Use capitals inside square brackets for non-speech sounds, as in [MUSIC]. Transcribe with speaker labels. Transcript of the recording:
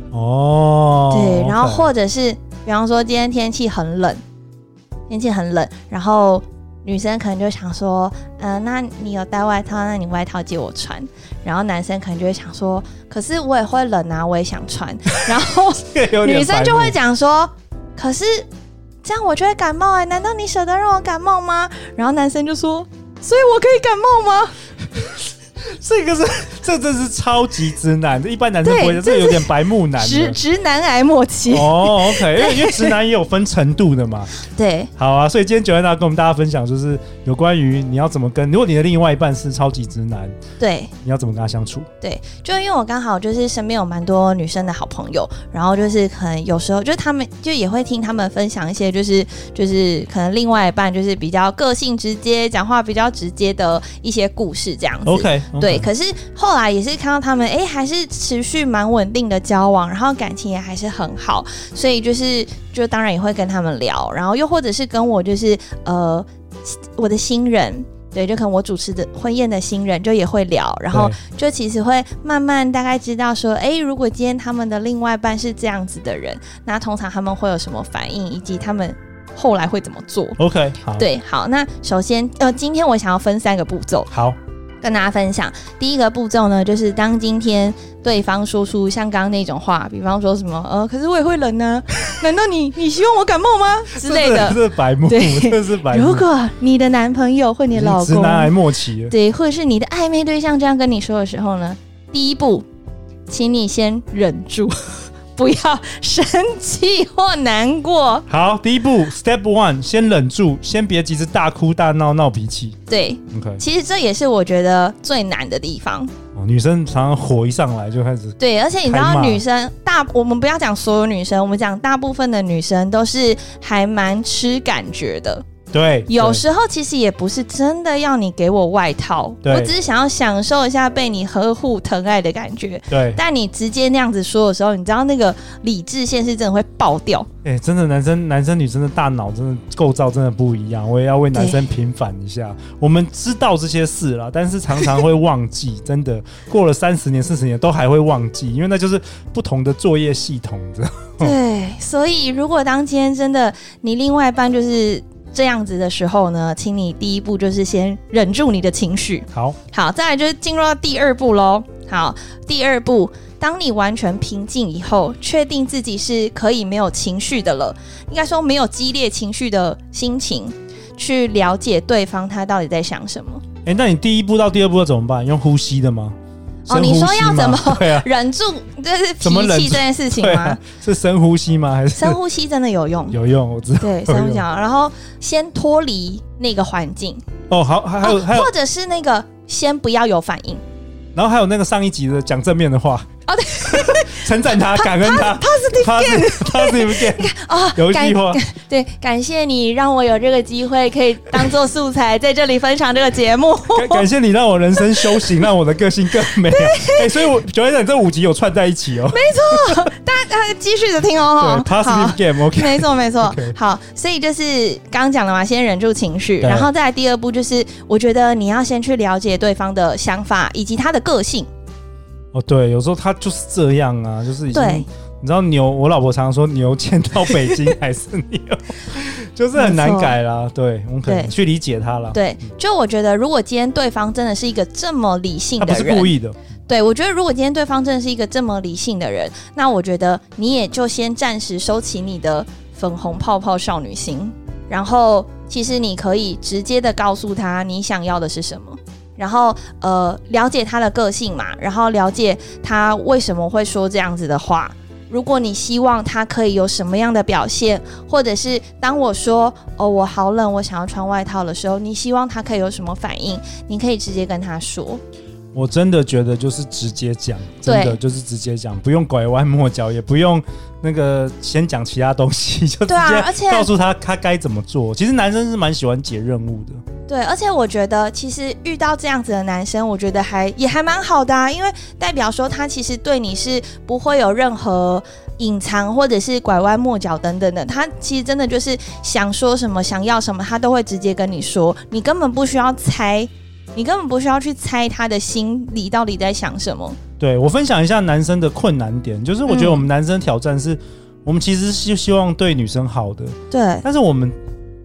Speaker 1: 哦，
Speaker 2: 对，然后
Speaker 1: OK
Speaker 2: 或者是比方说今天天气很冷，天气很冷，然后女生可能就想说，嗯、那你有带外套，那你外套借我穿。然后男生可能就会想说，可是我也会冷啊，我也想穿。 [LAUGHS] 然后
Speaker 1: [LAUGHS] 有点
Speaker 2: 女生
Speaker 1: 白
Speaker 2: 就
Speaker 1: 目
Speaker 2: 会讲说，可是这样我就会感冒哎、难道你舍得让我感冒吗？然后男生就说，所以我可以感冒吗？
Speaker 1: 这个是这真是超级直男，这一般男生
Speaker 2: 对
Speaker 1: 不会，
Speaker 2: 这
Speaker 1: 这有点白目男
Speaker 2: 直
Speaker 1: 的。
Speaker 2: 直男癌末期，
Speaker 1: 哦，OK，因为因为直男也有分程度的嘛。
Speaker 2: 对。
Speaker 1: 好啊，所以今天九安娜跟我们大家分享，就是有关于你要怎么跟，如果你的另外一半是超级直男，
Speaker 2: 对
Speaker 1: 你要怎么跟他相处？
Speaker 2: 对，就因为我刚好就是身边有蛮多女生的好朋友，然后就是可能有时候就是他们就也会听他们分享一些就是就是可能另外一半就是比较个性直接、讲话比较直接的一些故事这样子。
Speaker 1: OK，
Speaker 2: 对，可是后来也是看到他们，哎、还是持续蛮稳定的交往，然后感情也还是很好，所以就是就当然也会跟他们聊，然后又或者是跟我就是呃我的新人。对，就可能我主持的婚宴的新人就也会聊，然后就其实会慢慢大概知道说，哎，如果今天他们的另外一半是这样子的人，那通常他们会有什么反应，以及他们后来会怎么做。
Speaker 1: OK，好，，
Speaker 2: 对，好，那首先，呃，今天我想要分三个步骤，
Speaker 1: 好，
Speaker 2: 跟大家分享。第一个步骤呢，就是当今天对方说出像刚刚那种话，比方说什么呃，可是我也会冷呢、 [LAUGHS] 难道你你希望我感冒吗之类
Speaker 1: 这
Speaker 2: 的
Speaker 1: 是。这是白目，
Speaker 2: 对
Speaker 1: 这是白目。
Speaker 2: 如果你的男朋友或你
Speaker 1: 已
Speaker 2: 的
Speaker 1: 经
Speaker 2: 老
Speaker 1: 直男癌
Speaker 2: 公，
Speaker 1: 末期了，
Speaker 2: 对，或者是你的暧昧对象这样跟你说的时候呢，第一步，请你先忍住， [LAUGHS] 不要生气或难过。
Speaker 1: 好，第一步 Step One，先忍住，先别急着大哭大闹闹脾气。
Speaker 2: 对，
Speaker 1: OK，
Speaker 2: 其实这也是我觉得最难的地方。
Speaker 1: 哦，女生常常火一上来就开始
Speaker 2: 对，而且你知
Speaker 1: 开
Speaker 2: 道，
Speaker 1: 骂
Speaker 2: 女生大，我们不要讲所有女生，我们讲大部分的女生都是还蛮吃感觉的。
Speaker 1: 对，
Speaker 2: 有
Speaker 1: 对
Speaker 2: 时候其实也不是真的要你给我外套，
Speaker 1: 对
Speaker 2: 我只是想要享受一下被你呵护疼爱的感觉。
Speaker 1: 对，
Speaker 2: 但你直接那样子说的时候，你知道那个理智线是真的会爆掉。
Speaker 1: 哎、真的，男生男生女生的大脑真的构造真的不一样，我也要为男生平反一下。我们知道这些事啦，但是常常会忘
Speaker 2: [LAUGHS]
Speaker 1: 记，真的过了三十年、四十年都还会忘记，因为那就是不同的作业系统，你知道吗？
Speaker 2: 对，所以如果当今天真的你另外一半就是这样子的时候呢，请你第一步就是先忍住你的情绪。
Speaker 1: 好，
Speaker 2: 好，再来就是进入到第二步喽。好，第二步，当你完全平静以后，确定自己是可以没有情绪的了，应该说没有激烈情绪的心情，去了解对方他到底在想什
Speaker 1: [LAUGHS]
Speaker 2: 么。
Speaker 1: 哎、那你第一步到第二步要怎么办？用呼吸的吗？
Speaker 2: 哦
Speaker 1: 深
Speaker 2: 你说
Speaker 1: 呼吸
Speaker 2: 要怎
Speaker 1: 吗 [LAUGHS]
Speaker 2: [LAUGHS]
Speaker 1: 对啊，
Speaker 2: 忍住，这是脾
Speaker 1: 怎么忍
Speaker 2: 气
Speaker 1: 住
Speaker 2: 这件事情
Speaker 1: 对
Speaker 2: 吗
Speaker 1: 啊？，是深呼吸吗？还是
Speaker 2: 深呼吸真的有用。
Speaker 1: 有用？我知道。
Speaker 2: 对，
Speaker 1: 有
Speaker 2: 深呼
Speaker 1: 用
Speaker 2: 吸啊，然后先脱离那个环境，
Speaker 1: 哦，好，还还有、
Speaker 2: 啊
Speaker 1: 还有，
Speaker 2: 或者是那个先不要有反应。
Speaker 1: 然后还有那个上一集的讲正面的话，
Speaker 2: 哦对，
Speaker 1: [LAUGHS] 称赞他，感恩他，positive positive gain，
Speaker 2: 哦，
Speaker 1: 有一
Speaker 2: 感
Speaker 1: 句话。
Speaker 2: 对，感谢你让我有这个机会可以当做素材在这里分享这个节 [LAUGHS] 目。
Speaker 1: 感感谢你让我人生
Speaker 2: [LAUGHS]
Speaker 1: 修行，让我的个性更美好。哎、所以我九月长这五集有串在一起哦。
Speaker 2: 那继续的听哦，
Speaker 1: 对，positive game [LAUGHS] OK。
Speaker 2: [LAUGHS] 没错没错
Speaker 1: OK，
Speaker 2: 好，所以就是刚刚讲了嘛，先忍住情绪，
Speaker 1: 对
Speaker 2: 然后再来第二步就是，我觉得你要先去了解对方的想法以及他的个性。
Speaker 1: 哦，对，有时候他就是这样啊，就是已
Speaker 2: 对
Speaker 1: 经，你知道牛，我老婆常常说牛迁到北京还是牛， [LAUGHS] 就是很难改啦。对，我们可
Speaker 2: 对
Speaker 1: 能去理解他啦。
Speaker 2: 对，就我觉得，如果今天对方真的是一个这么理性
Speaker 1: 他
Speaker 2: 的
Speaker 1: 不
Speaker 2: 人，
Speaker 1: 是故意的，
Speaker 2: 对，我觉得如果今天对方真的是一个这么理性的人，那我觉得你也就先暂时收起你的粉红泡泡少女心，然后其实你可以直接的告诉他你想要的是什么，然后呃了解他的个性嘛，然后了解他为什么会说这样子的话。如果你希望他可以有什么样的表现，或者是当我说“哦，我好冷，我想要穿外套”的时候，你希望他可以有什么反应，你可以直接跟他说。
Speaker 1: 我真的觉得就是直接讲，真的
Speaker 2: 对
Speaker 1: 就是直接讲，不用拐弯抹角，也不用那个先讲其他东西，就直
Speaker 2: 对啊而且
Speaker 1: 接告诉他他该怎么做。其实男生是蛮喜欢解任务的。
Speaker 2: 对，而且我觉得其实遇到这样子的男生，我觉得还也还蛮好的啊，因为代表说他其实对你是不会有任何隐藏或者是拐弯抹角等等的，他其实真的就是想说什么、想要什么，他都会直接跟你说，你根本不需要猜，你根本不需要去猜他的心里到底在想什么。
Speaker 1: 对我分享一下男生的困难点，就是我觉得
Speaker 2: 嗯
Speaker 1: 我们男生挑战是，我们其实是希望对女生好的，
Speaker 2: 对
Speaker 1: 但是我们